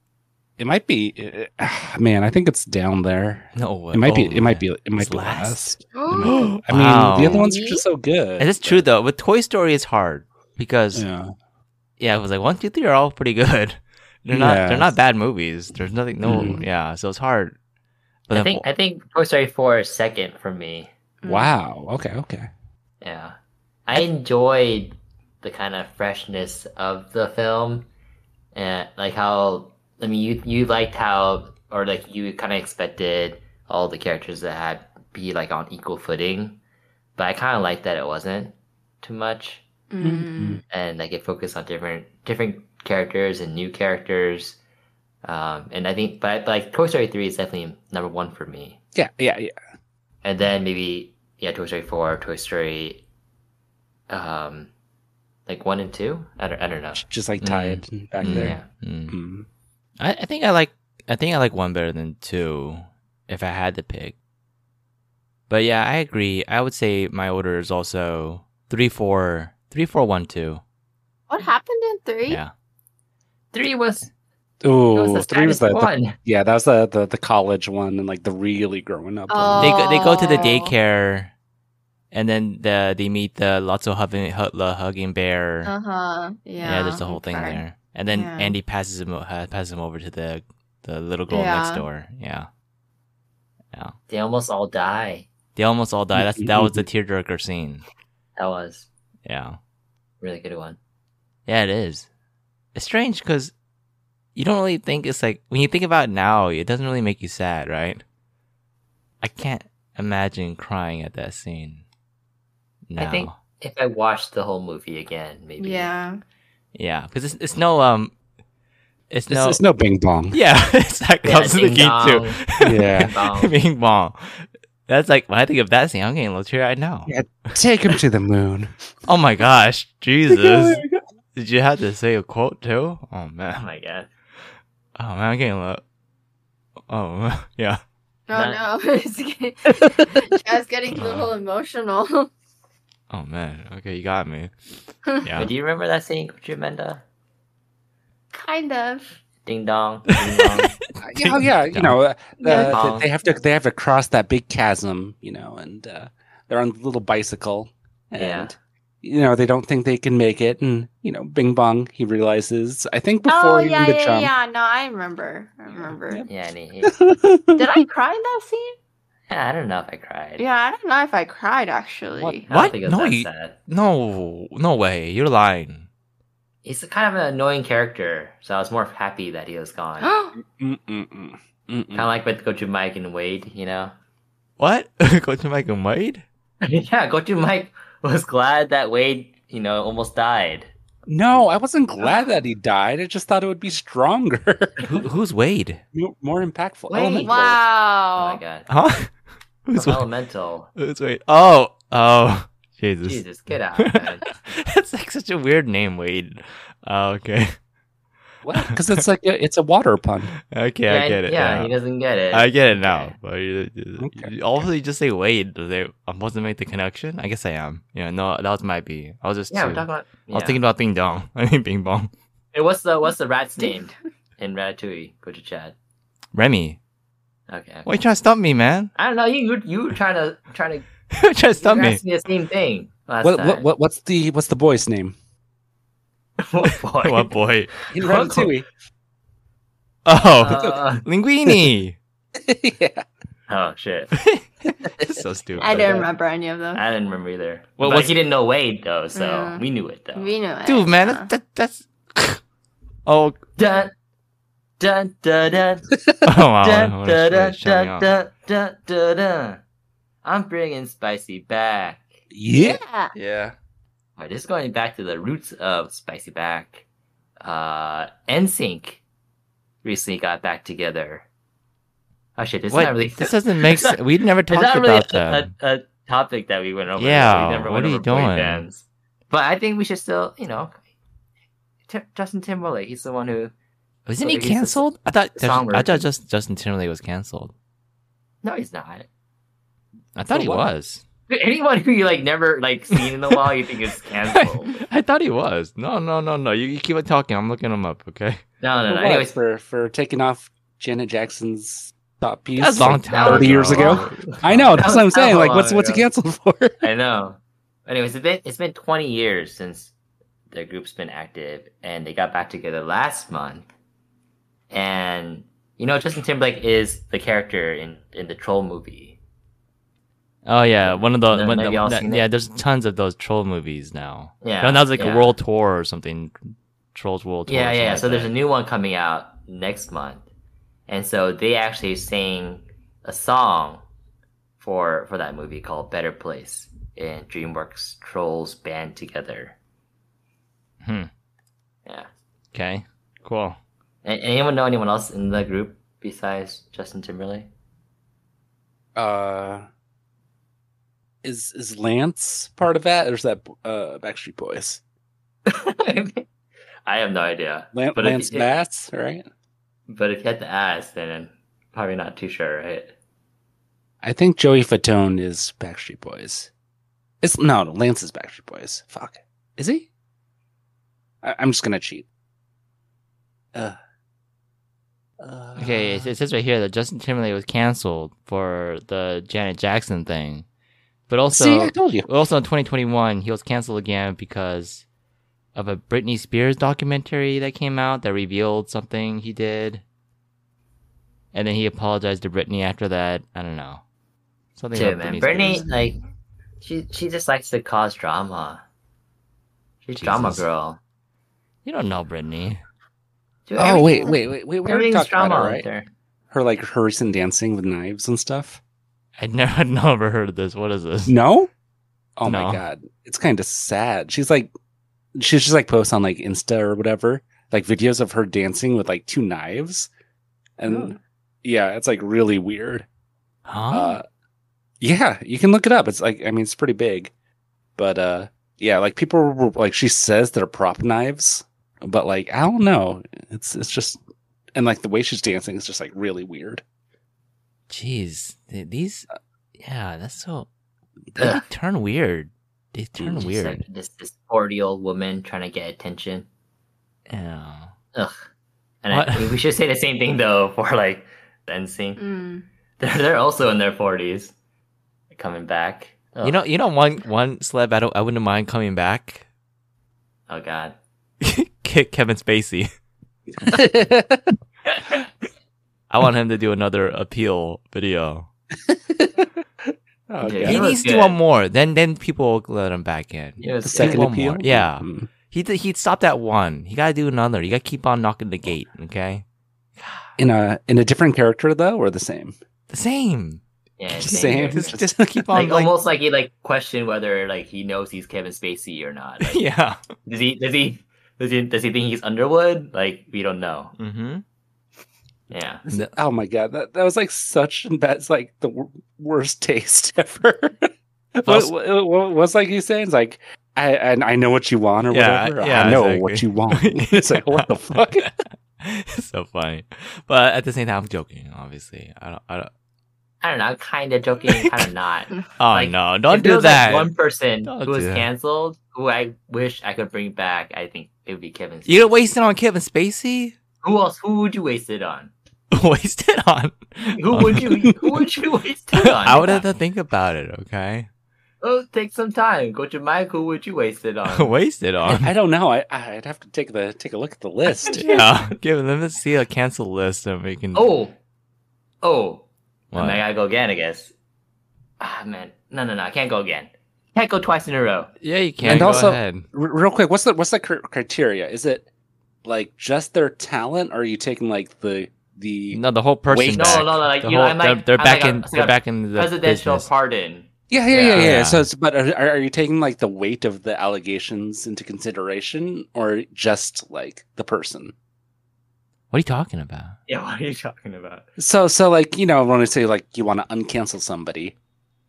It might be, uh, man. I think it's down there. No, way. It might be. Oh, It might man. be. It might It's be last. It last. might be- I mean, Wow. the other ones are just so good. And it's true though. With Toy Story, it's hard because yeah, Yeah. it was like one, two, three are all pretty good. They're not. Yeah. They're not bad movies. There's nothing. No. Mhm. Yeah. So it's hard. I But then- think I think Toy Story Four is second for me. Mm. Wow. Okay. Okay. Yeah, I enjoyed the kind of freshness of the film, and like how I mean, you you liked how or like you kind of expected all the characters to have be like on equal footing, but I kind of liked that it wasn't too much, Mm-hmm. Mm. and like it focused on different different characters and new characters. Um, and I think, but, but like Toy Story Three is definitely number one for me. Yeah. Yeah. Yeah. and then maybe yeah, Toy Story four, Toy Story, um, like one and two. I don't, I don't know. Just like tied back Mm. there. Yeah, Mm. Mm. I, I think I like I think I like one better than two if I had to pick. But yeah, I agree. I would say my order is also three four three four one two. What happened in three? Yeah. Three was, it was Ooh, the three was saddest the, the- one. yeah, that was the, the the college one and like the really growing up. Oh. one. They go, they go to the Oh. daycare, and then the they meet the lots of hugging hu- the hugging bear. Uh huh. Yeah. yeah, there's the whole thing okay. there, and then Yeah. Andy passes him o- uh, passes him over to the the little girl next Yeah. door. Yeah, They almost all die. they almost all die. That's that was the tearjerker scene. That was Yeah. a really good one. Yeah, it is. It's strange because you don't really think it's like when you think about it now, it doesn't really make you sad, right? I can't imagine crying at that scene. No. I think- If I watched the whole movie again, maybe. Yeah. Yeah, because it's, it's no um, it's It's, no it's no bing bong. yeah. Exactly. I Yeah, was thinking ding-dong. too. Yeah. Ding-dong. Bing bong. That's like when I think of that scene, I'm getting a little teary. I know. Yeah. Take him to the moon. Oh my gosh, Jesus! Did you have to say a quote too? Oh Oh man. my god. Oh man, I'm getting a little. Oh yeah. Oh no. It's getting- Chad's getting a little emotional. Oh man. Okay, you got me. But Yeah. do you remember that scene, Jamenda? kind of. Ding dong, ding dong. Yeah, oh, yeah, you know, uh, the, Yeah. the- they have to they have to cross that big chasm, you know, and uh, they're on the little bicycle, and Yeah. you know they don't think they can make it, and you know, Bing Bong he realizes I think before oh even yeah, the yeah, jump, yeah. No, I remember. I remember. Yep. yeah, and he, he- Did I cry in that scene? I don't know if I cried. Yeah, I don't know if I cried actually. I don't What? think it was No, that you- sad. No, no way. You're lying. He's a kind of an annoying character, so I was more happy that he was gone. kind Mm-mm-mm. Mm-mm. of like with Go to Mike and Wade, you know? What? Go to Mike and Wade? yeah, Go to Mike was glad that Wade, you know, almost died. No, I wasn't glad that he died. I just thought it would be stronger, Who, who's Wade? more more impactful. Wait, Oh, Elemental. my wow. god. Huh? Who's From Wade? Elemental. Who's Wade? Oh, oh, Jesus. Jesus, get out, man. That's like such a weird name, Wade. Oh, okay. Because it's like a, it's a water pun. Okay, yeah, I get it. Yeah, now. he doesn't get it. I get it now. Okay. But you, you, Okay. you- also, you just say Wade. Was I- I'm supposed to make the connection? I guess I am. Yeah, no, that was might be. I was just. yeah, too- we're talking about. I was thinking about Bing Dong. I mean, Bing Bong. Hey, what's the what's the rat's name in Ratatouille? Go to Chad. Remy, Okay. okay. why you trying to stump me, man? I don't know. You you you were trying to trying to you trying to you stump were me. asking me the same thing last What, time. what what what's the what's the boy's name? what boy? What boy? In Coco. Ratatouille. Oh, Uh, linguini. yeah. oh shit! so stupid. I don't remember any of them. I didn't remember either. Well, Well, what's- he didn't know Wade though, so Yeah. we knew it though. We know it. Dude, man, Uh-huh. yeah. that, that, that's. Oh, Dun dun dun dun oh wow. dun dun what a- what a dun shouting dun out. dun dun dun. dun. I'm bringing spicy back. Yeah. Yeah. Yeah. All right, this is going back to the roots of Spicy Back. Uh, NSYNC recently got back together. Oh shit, this is What? not really. This doesn't make sense. We never it's talked not about really them. a, a, a topic that we went over. so Yeah, we never what went are over you boy doing? bands. But I think we should still, you know, T- Justin Timberlake. He's the one who. Wasn't so he he's a s- canceled? I thought. songwriter. I thought just Justin Timberlake was canceled. No, he's not. I thought For he what? was. Anyone who you like never like seen in a while, you think is canceled. I, thought he was. No, no, no, no. You, you keep on talking. I'm looking him up. Okay. No, no, no. For what? Uh, Anyways, for for taking off Janet Jackson's top piece. That was a long time. Thirty ago. years ago? I know. That's what I'm saying. Like, what's what's it That canceled for? I know. Anyways, it's been it's been 20 years since the group's been active, and they got back together last month. And you know, Justin Timberlake is the character in in the Troll movie. Oh yeah, one of the, No, one maybe the- I'll that- see that. yeah. There's tons of those troll movies now. Yeah, No, that was like yeah. a world tour or something. Trolls world tour. Yeah, or something yeah. like So there's a that. new one coming out next month, and so they actually sang a song for for that movie called Better Place, and DreamWorks Trolls band together. Hmm. Yeah. okay. Cool. A- anyone know anyone else in the group besides Justin Timberlake? Uh, is is Lance part of that, or is that uh, Backstreet Boys? I have no idea. Lan- But if- Lance if- Bass, right? But if you had to ask, then probably not too sure, right? I think Joey Fatone is Backstreet Boys. It's no, no, Lance is Backstreet Boys. Fuck, is he? I, I'm just gonna cheat. Uh, uh, Okay, it, it says right here that Justin Timberlake was canceled for the Janet Jackson thing, but also see, I told you. also in 2021 he was canceled again because of a Britney Spears documentary that came out that revealed something he did, and then he apologized to Britney after that. I don't know something. Dude, about man, Britney Brittany, Spears. like, she she just likes to cause drama. She's drama Jesus. girl. you don't know Britney. Dude, Oh wait, everything- wait, wait, wait. We already everything's talked drama about it, out right? there. Her like hers and dancing with knives and stuff. I'd never, I'd never heard of this. What is this? No. Oh No. my god, it's kind of sad. She's like, she's just like posts on like Insta or whatever, like videos of her dancing with like two knives, and Oh. yeah, it's like really weird. Huh? Uh, yeah, you can look it up. It's like I mean, it's pretty big, but uh, yeah, like people were like she says they're prop knives, but like I don't know. It's it's just and like the way she's dancing is just like really weird. Jeez, th- these. Yeah, that's so. They turn weird. They turn She's weird. like this this forty old woman trying to get attention. yeah. Ugh. And I, What? we should say the same thing though for like the NSYNC. Mm. They're they're also in their forties, coming back. Ugh. You know, you know, one one celeb I don't, I wouldn't mind coming back. Oh god. Ke- Kevin Spacey. I want him to do another appeal video. Oh, Yeah. God. He That was needs to do good. one more. Then then people will let him back in. It was good. The second one appeal, more, yeah. Mm. He did, he stopped at one. You gotta do another. You gotta keep on knocking the gate. Okay, In a in a different character though, or the same? the same. Yeah, Just same. saying. here. Just just keep on Like, like, almost like he like questioned whether like he knows he's Kevin Spacey or not. Like, yeah. does he does he does he does he think he's Underwood? Like we don't know. Mm-hmm. Yeah. The- Oh my god, that, that was like such that's like the wor- worst taste ever. what, Plus- what, what- what's like you saying? It's like I and I know what you want or Yeah, whatever. yeah, I know what exactly. you want. it's like what the fuck? so funny, but at the same time, I'm joking. Obviously, I don't. I don't I don't know. Kind of joking, kind of not. oh Like, no! If Don't there do was, like, that. one person Don't who was do that. canceled, who I wish I could bring back, I think it would be Kevin. You're Spacey. wasting on Kevin Spacey. Who else? Who would you waste it on? wasted on. Who Oh. would you? Who would you waste it on? I would have to think about it. Okay, Oh, take some time. Go to Mike. Who would you waste it on? wasted on. I, I don't know. I I'd have to take the take a look at the list. Um, yeah, give let me see a cancel list and we can. oh, oh. What? I gotta go again. I guess. Ah man, no, no, no. I can't go again. Can't go twice in a row. yeah, you can. And go also- ahead. R- real quick, what's the what's the cr- criteria? Is it like just their talent, or are you taking like the the no, the whole person. Wait, No, back. no, no. Like The you know, whole- I'm like they're, they're I'm back like in. a- they're back in the presidential business. pardon. Yeah, yeah, yeah, Yeah. yeah. Yeah. So, it's, but are, are are you taking like the weight of the allegations into consideration, or just like the person? What are you talking about? Yeah, what are you talking about? So, so like you know, when I say like you want to uncancel somebody,